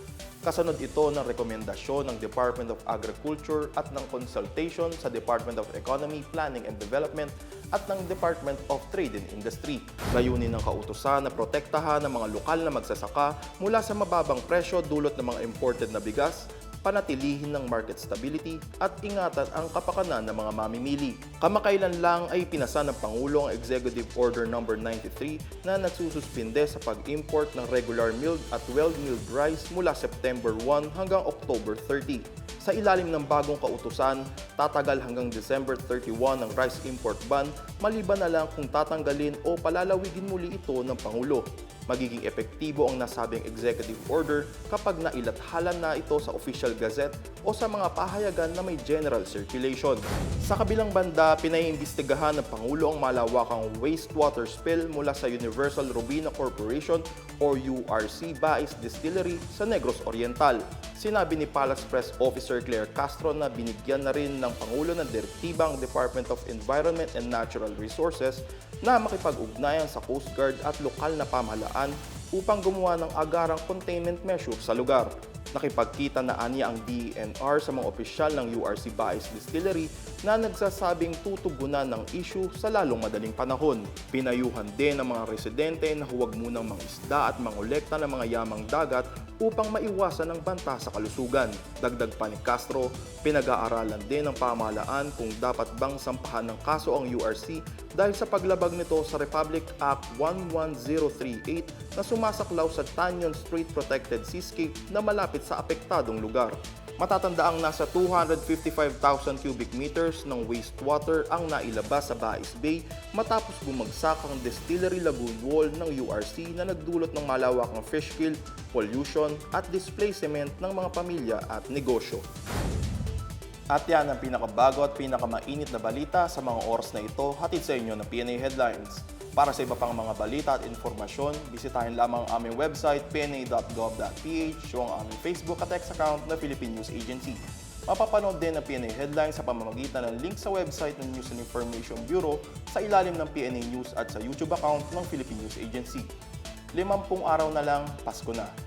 Kasunod ito ng rekomendasyon ng Department of Agriculture at ng consultation sa Department of Economy, Planning and Development at ng Department of Trade and Industry. Layunin ng kautusan na protektahan ang mga lokal na magsasaka mula sa mababang presyo dulot ng mga imported na bigas, panatilihin ng market stability at ingatan ang kapakanan ng mga mamimili. Kamakailan lang ay pinasa ng Pangulo ang Executive Order No. 93 na nagsususpinde sa pag-import ng regular milled at well-milled rice mula September 1 hanggang October 30. Sa ilalim ng bagong kautusan, tatagal hanggang December 31 ang rice import ban maliban na lang kung tatanggalin o palalawigin muli ito ng Pangulo. Magiging epektibo ang nasabing executive order kapag nailathalan na ito sa official gazette o sa mga pahayagan na may general circulation. Sa kabilang banda, pinaiimbestigahan ng Pangulo ang malawakang wastewater spill mula sa Universal Robina Corporation o URC Bais Distillery sa Negros Oriental. Sinabi ni Palace Press Officer Claire Castro na binigyan na rin ng Pangulo ng direktibang Department of Environment and Natural Resources na makipag-ugnayan sa Coast Guard at lokal na pamahalaan upang gumawa ng agarang containment measure sa lugar. Nakipagkita na anya ang DENR sa mga opisyal ng URC Bais Distillery na nagsasabing tutugunan ng issue sa lalong madaling panahon. Pinayuhan din ng mga residente na huwag munang mangisda at mangolekta ng mga yamang dagat upang maiwasan ang banta sa kalusugan. Dagdag pa ni Castro, pinag-aaralan din ng pamahalaan kung dapat bang sampahan ng kaso ang URC dahil sa paglabag nito sa Republic Act 11038 na sumasaklaw sa Tanyon Strait Protected Seascape na malapit sa apektadong lugar. Matatanda ang nasa 255,000 cubic meters ng wastewater ang nailabas sa Bais Bay matapos bumagsak ang distillery lagoon wall ng URC na nagdulot ng malawakang fish kill, pollution at displacement ng mga pamilya at negosyo. At yan ang pinakabago at pinakamainit na balita sa mga oras na ito hatid sa inyo ng PNA Headlines. Para sa iba pang mga balita at informasyon, bisitahin lamang ang aming website pna.gov.ph o ang aming Facebook at X account na Philippine News Agency. Mapapanood din ang PNA Headlines sa pamamagitan ng link sa website ng News and Information Bureau sa ilalim ng PNA News at sa YouTube account ng Philippine News Agency. Limampung araw na lang, Pasko na.